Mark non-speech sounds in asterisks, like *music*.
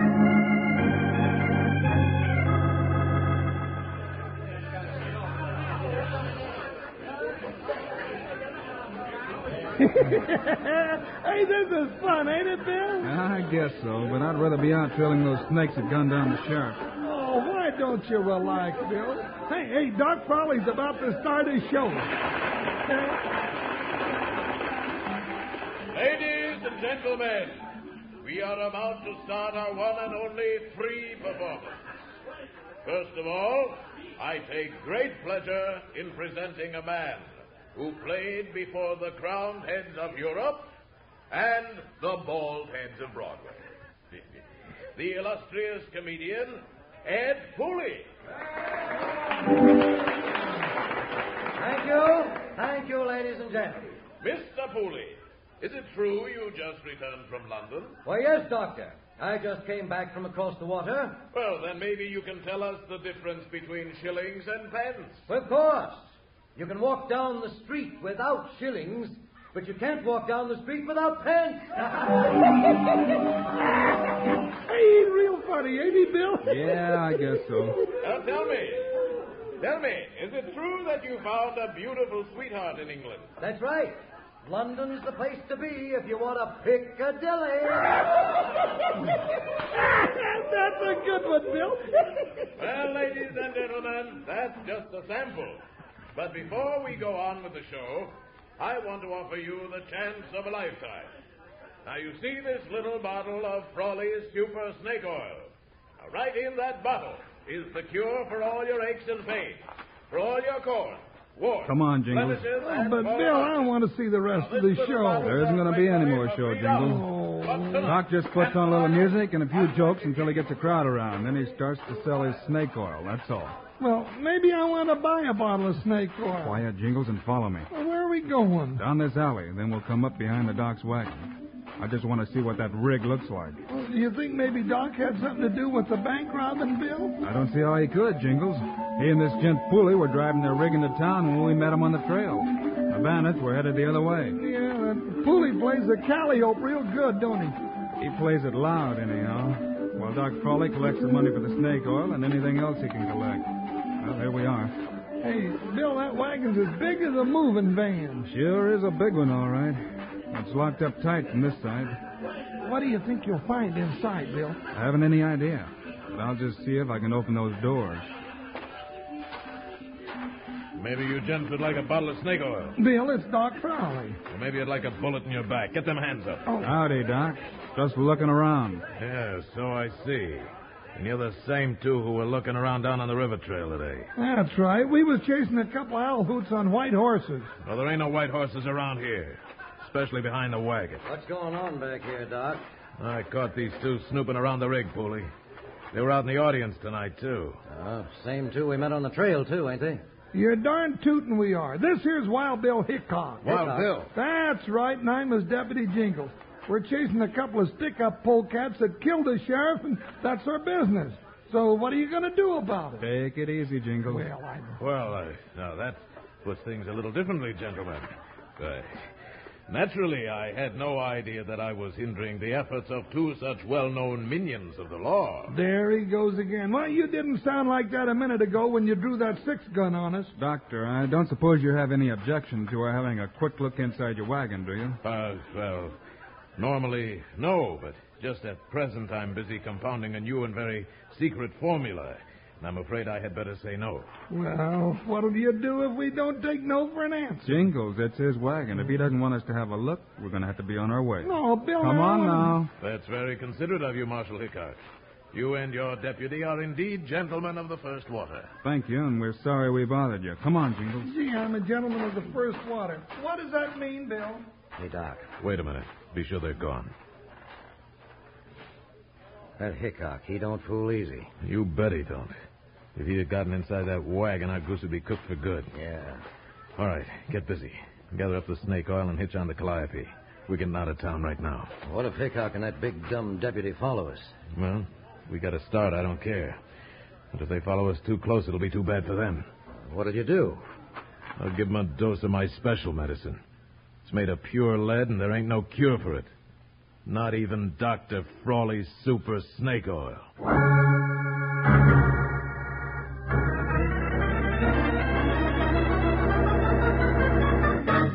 hey, this is fun, ain't it, Bill? I guess so, but I'd rather be out trailing those snakes that gunned down the sheriff. Oh, why don't you relax, Bill? Hey, hey, Doc Foley's about to start his show. Ladies and gentlemen, we are about to start our one and only free performance. First of all, I take great pleasure in presenting a man who played before the crowned heads of Europe and the bald heads of Broadway. *laughs* the illustrious comedian Ed Pooley. Thank you. Thank you, ladies and gentlemen. Mr. Pooley, is it true you just returned from London? Why, yes, Doctor. I just came back from across the water. Well, then maybe you can tell us the difference between shillings and pence. Of course. You can walk down the street without shillings, but you can't walk down the street without pence. Hey, he's real funny, ain't he, Bill? Yeah, I guess so. Now tell me, tell me, is it true that you found a beautiful sweetheart in England? *laughs* That's right. London's the place to be if you want a Piccadilly. That's a good one, Bill. Well, ladies and gentlemen, that's just a sample. But before we go on with the show, I want to offer you the chance of a lifetime. Now you see this little bottle of Frawley's Super Snake Oil. Now right in that bottle is the cure for all your aches and pains, for all your corn, warts, Come on, Jingles. blemishes, Oh, and but all Bill, that. I want to see the rest of the This little bottle show. There isn't gonna be any makes more money show, for Jingles. $3. Doc just puts on a little music and a few jokes until he gets a crowd around. Then he starts to sell his snake oil, that's all. Well, maybe I want to buy a bottle of snake oil. Quiet, Jingles, and follow me. Well, Where are we going? Down this alley, then we'll come up behind the doc's wagon. I just want to see what that rig looks like. Well, Do you think maybe Doc had something to do with the bank robbing, Bill? I don't see how he could, Jingles. He and this gent Pooley were driving their rig into town when we met 'em on the trail. The bandits were headed the other way. Yeah, that Pooley plays the calliope real good, don't he? He plays it loud, anyhow. While Doc Frawley collects the money for the snake oil and anything else he can collect. Well, here we are. Hey, Bill, that wagon's as big as a moving van. Sure is a big one, all right. It's locked up tight from this side. What do you think you'll find inside, Bill? I haven't any idea. But I'll just see if I can open those doors. Maybe you gents would like a bottle of snake oil. Bill, it's Doc Crowley. Or maybe you'd like a bullet in your back. Get them hands up. Oh. Howdy, Doc. Just looking around. Yeah, so I see. And you're the same two who were looking around down on the river trail today. That's right. We was chasing a couple owl hoots on white horses. Well, there ain't no white horses around here, especially behind the wagon. What's going on back here, Doc? I caught these two snooping around the rig, Pooley. They were out in the audience tonight, too. Oh, same two we met on the trail, too, ain't they? You're darn tootin' we are. This here's Wild Bill Hickok. Wild Doc. Bill. That's right, and I'm his deputy Jingles. We're chasing a couple of stick-up polecats that killed the sheriff, and that's our business. So what are you going to do about it? Take it easy, Jingles. Well, I... Well, uh, now that puts things a little differently, gentlemen. Uh, naturally, I had no idea that I was hindering the efforts of two such well-known minions of the law. There he goes again. Well, you didn't sound like that a minute ago when you drew that six-gun on us. Doctor, I don't suppose you have any objection to our having a quick look inside your wagon, do you? Uh, well, normally, no, but just at present I'm busy compounding a new and very secret formula, and I'm afraid I had better say no. Well, what'll you do if we don't take no for an answer? Jingles, it's his wagon. If he doesn't want us to have a look, we're going to have to be on our way. No, Bill. Come I on wanna- now. That's very considerate of you, Marshal Hickok. You and your deputy are indeed gentlemen of the first water. Thank you, and we're sorry we bothered you. Come on, Jingles. Gee, I'm a gentleman of the first water. What does that mean, Bill? Hey, Doc. Wait a minute. Be sure they're gone. That Hickok, he don't fool easy. You bet he don't. If he'd have gotten inside that wagon, our goose would be cooked for good. Yeah. All right, get busy. Gather up the snake oil and hitch on the calliope. We're getting out of town right now. What if Hickok and that big dumb deputy follow us? Well, we got to start. I don't care. But if they follow us too close, it'll be too bad for them. What'll you do? I'll give them a dose of my special medicine. It's made of pure lead, and there ain't no cure for it. Not even Dr. Frawley's super snake oil.